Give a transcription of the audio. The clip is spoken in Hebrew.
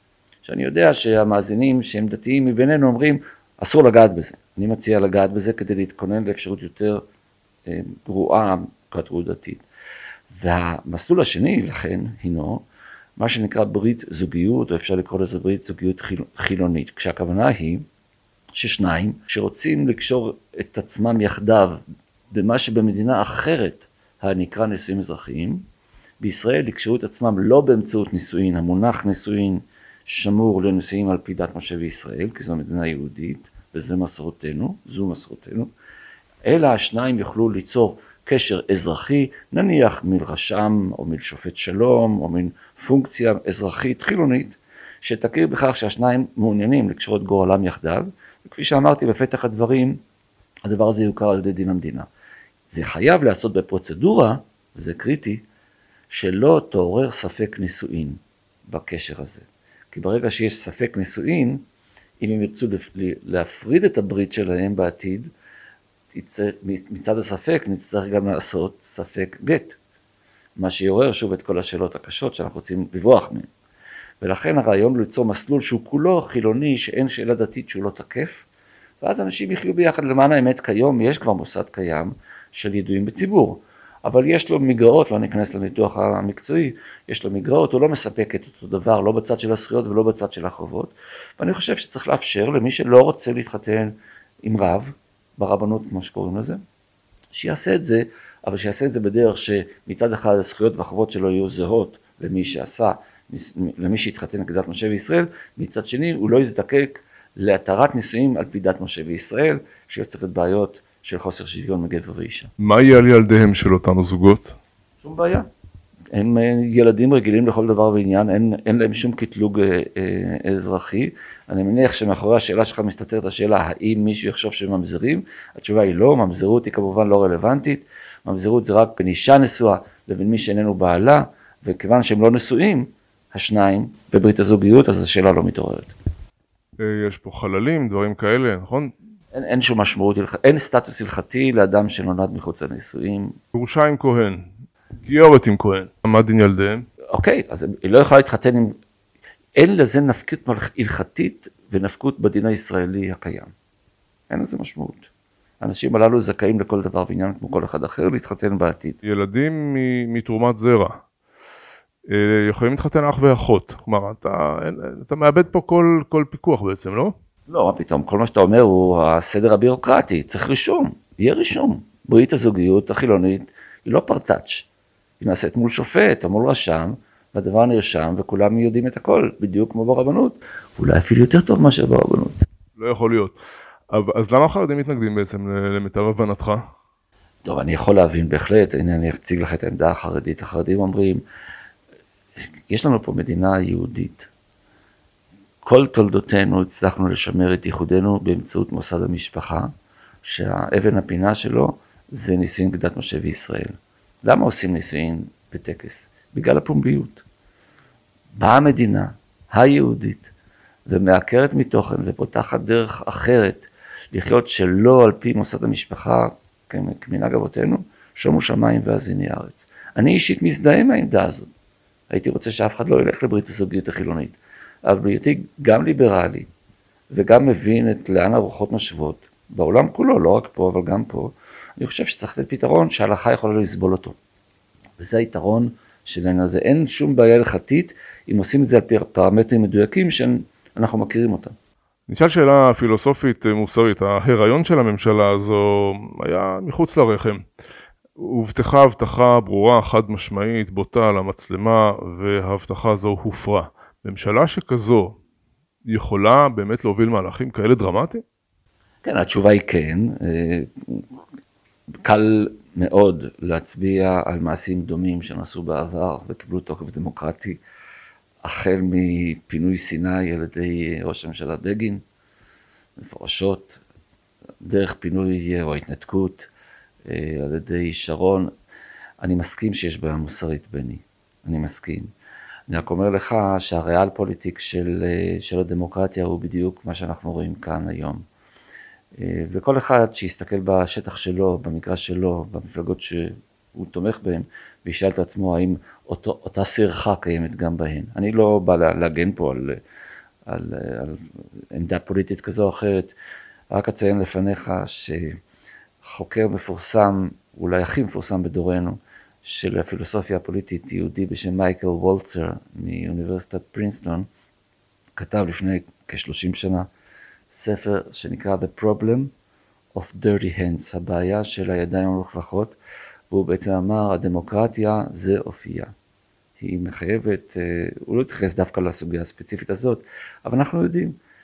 שאני יודע שהמאזינים שהם דתיים מבינינו אומרים, אסור לגעת בזה. אני מציע לגעת בזה כדי להתכונן לאפשרות יותר גרועה, מבחינת דתית. והמסלול השני, לכן, הינו מה שנקרא ברית זוגיות, או אפשר לקרוא לזה ברית זוגיות חילונית, כשהכוונה היא ששניים שרוצים לקשור את עצמם יחדיו במה שבמדינה אחרת הנקרא נישואים אזרחיים, בישראל יקשרו את עצמם לא באמצעות נישואין, המונח נישואין שמור לנישואין על פי דת משה וישראל, כי זו מדינה יהודית וזו מסורתנו, זו מסורתנו, אלא השניים יוכלו ליצור קשר אזרחי, נניח מרשם או משופט שלום או מין פונקציה אזרחית חילונית, שתכיר בכך שהשניים מעוניינים לקשור את גורלם יחדיו, וכפי שאמרתי בפתח הדברים, הדבר הזה יוכר על ידי דין המדינה. זה חייב להיעשות בפרוצדורה, וזה קריטי, שלא תעורר ספק נישואין בקשר הזה. כי ברגע שיש ספק נישואין, אם הם ירצו להפריד את הברית שלהם בעתיד, מצד הספק נצטרך גם לעשות ספק גט, מה שיעורר שוב את כל השאלות הקשות שאנחנו רוצים לברוח מהן. ולכן הרעיון הוא ליצור מסלול שהוא כולו חילוני, שאין שאלה דתית שהוא לא תקף, ואז אנשים יחיו ביחד. למען האמת כיום יש כבר מוסד קיים של ידועים בציבור. אבל יש לו מגרעות, לא ניכנס לניתוח המקצועי, יש לו מגרעות, הוא לא מספק את אותו דבר, לא בצד של הזכויות ולא בצד של החובות. ואני חושב שצריך לאפשר למי שלא רוצה להתחתן עם רב, ברבנות כמו שקוראים לזה, שיעשה את זה, אבל שיעשה את זה בדרך שמצד אחד הזכויות והחובות שלו יהיו זהות למי שעשה, למי שהתחתן כדת משה וישראל, מצד שני הוא לא יזדקק להתרת נישואים על פי דת משה וישראל, שיוצרת בעיות של חוסר שוויון מגבר ואישה. מה יהיה על ילדיהם של אותם זוגות? שום בעיה. הם אה, ילדים רגילים לכל דבר ועניין, אין, אין להם שום קטלוג אה, אה, אזרחי. אני מניח שמאחורי השאלה שלך מסתתרת השאלה האם מישהו יחשוב שהם ממזרים, התשובה היא לא, ממזרות היא כמובן לא רלוונטית, ממזרות זה רק בין אישה נשואה לבין מי שאיננו בעלה, וכיוון שהם לא נשואים, השניים בברית הזוגיות, אז השאלה לא מתעוררת. אה, יש פה חללים, דברים כאלה, נכון? אין, אין שום משמעות, אין סטטוס הלכתי לאדם שנולד מחוץ לנישואים. ירושה עם כהן, גיורת עם כהן, מה דין ילדיהם? אוקיי, אז היא לא יכולה להתחתן עם... אין לזה נפקות הלכתית ונפקות בדין הישראלי הקיים. אין לזה משמעות. האנשים הללו זכאים לכל דבר ועניין כמו כל אחד אחר להתחתן בעתיד. ילדים מתרומת זרע. אה, יכולים להתחתן אח ואחות. כלומר, אתה, אתה מאבד פה כל, כל פיקוח בעצם, לא? לא, מה פתאום, כל מה שאתה אומר הוא הסדר הביורוקרטי, צריך רישום, יהיה רישום. ברית הזוגיות החילונית היא לא פרטאץ', היא נעשית מול שופט או מול רשם, והדבר נרשם וכולם יודעים את הכל, בדיוק כמו ברבנות, ואולי אפילו יותר טוב מאשר ברבנות. לא יכול להיות. אז למה החרדים מתנגדים בעצם למיטב הבנתך? טוב, אני יכול להבין בהחלט, הנה אני אציג לך את העמדה החרדית. החרדים אומרים, יש לנו פה מדינה יהודית. כל תולדותינו הצלחנו לשמר את ייחודנו באמצעות מוסד המשפחה, שהאבן הפינה שלו זה נישואין כדת משה וישראל. למה עושים נישואין בטקס? בגלל הפומביות. באה המדינה היהודית ומעקרת מתוכן ופותחת דרך אחרת לחיות שלא על פי מוסד המשפחה כמנהג אבותינו, שומו שמיים והאזיני הארץ. אני אישית מזדהה עם העמדה הזאת. הייתי רוצה שאף אחד לא ילך לברית הזוגיות החילונית. אבל בהיותי גם ליברלי וגם מבין את לאן הרוחות נושבות, בעולם כולו, לא רק פה אבל גם פה, אני חושב שצריך לתת פתרון שההלכה יכולה לסבול אותו. וזה היתרון של העניין הזה. אין שום בעיה הלכתית אם עושים את זה על פי פרמטרים מדויקים שאנחנו מכירים אותם. נשאל שאלה פילוסופית אה, מוסרית, ההיריון של הממשלה הזו היה מחוץ לרחם. הובטחה הבטחה ברורה, חד משמעית, בוטה למצלמה, וההבטחה הזו הופרה. ממשלה שכזו יכולה באמת להוביל מהלכים כאלה דרמטיים? כן, התשובה היא כן. קל מאוד להצביע על מעשים דומים שנעשו בעבר וקיבלו תוקף דמוקרטי, החל מפינוי סיני על ידי ראש הממשלה בגין, מפורשות, דרך פינוי או ההתנתקות אה, על ידי שרון. אני מסכים שיש בעיה מוסרית, בני, אני מסכים. אני רק אומר לך שהריאל פוליטיק של, אה, של הדמוקרטיה הוא בדיוק מה שאנחנו רואים כאן היום. אה, וכל אחד שיסתכל בשטח שלו, במגרש שלו, במפלגות שהוא תומך בהן, וישאל את עצמו האם אותו, אותה סרחה קיימת גם בהן. אני לא בא להגן פה על, על, על עמדה פוליטית כזו או אחרת, רק אציין לפניך שחוקר מפורסם, אולי הכי מפורסם בדורנו, של הפילוסופיה הפוליטית יהודי בשם מייקל וולצר מאוניברסיטת פרינסטון, כתב לפני כ-30 שנה ספר שנקרא The Problem of Dirty Hands, הבעיה של הידיים המלוכלכות, והוא בעצם אמר הדמוקרטיה זה אופייה. היא מחייבת, אה, הוא לא התייחס דווקא לסוגיה הספציפית הזאת, אבל אנחנו יודעים.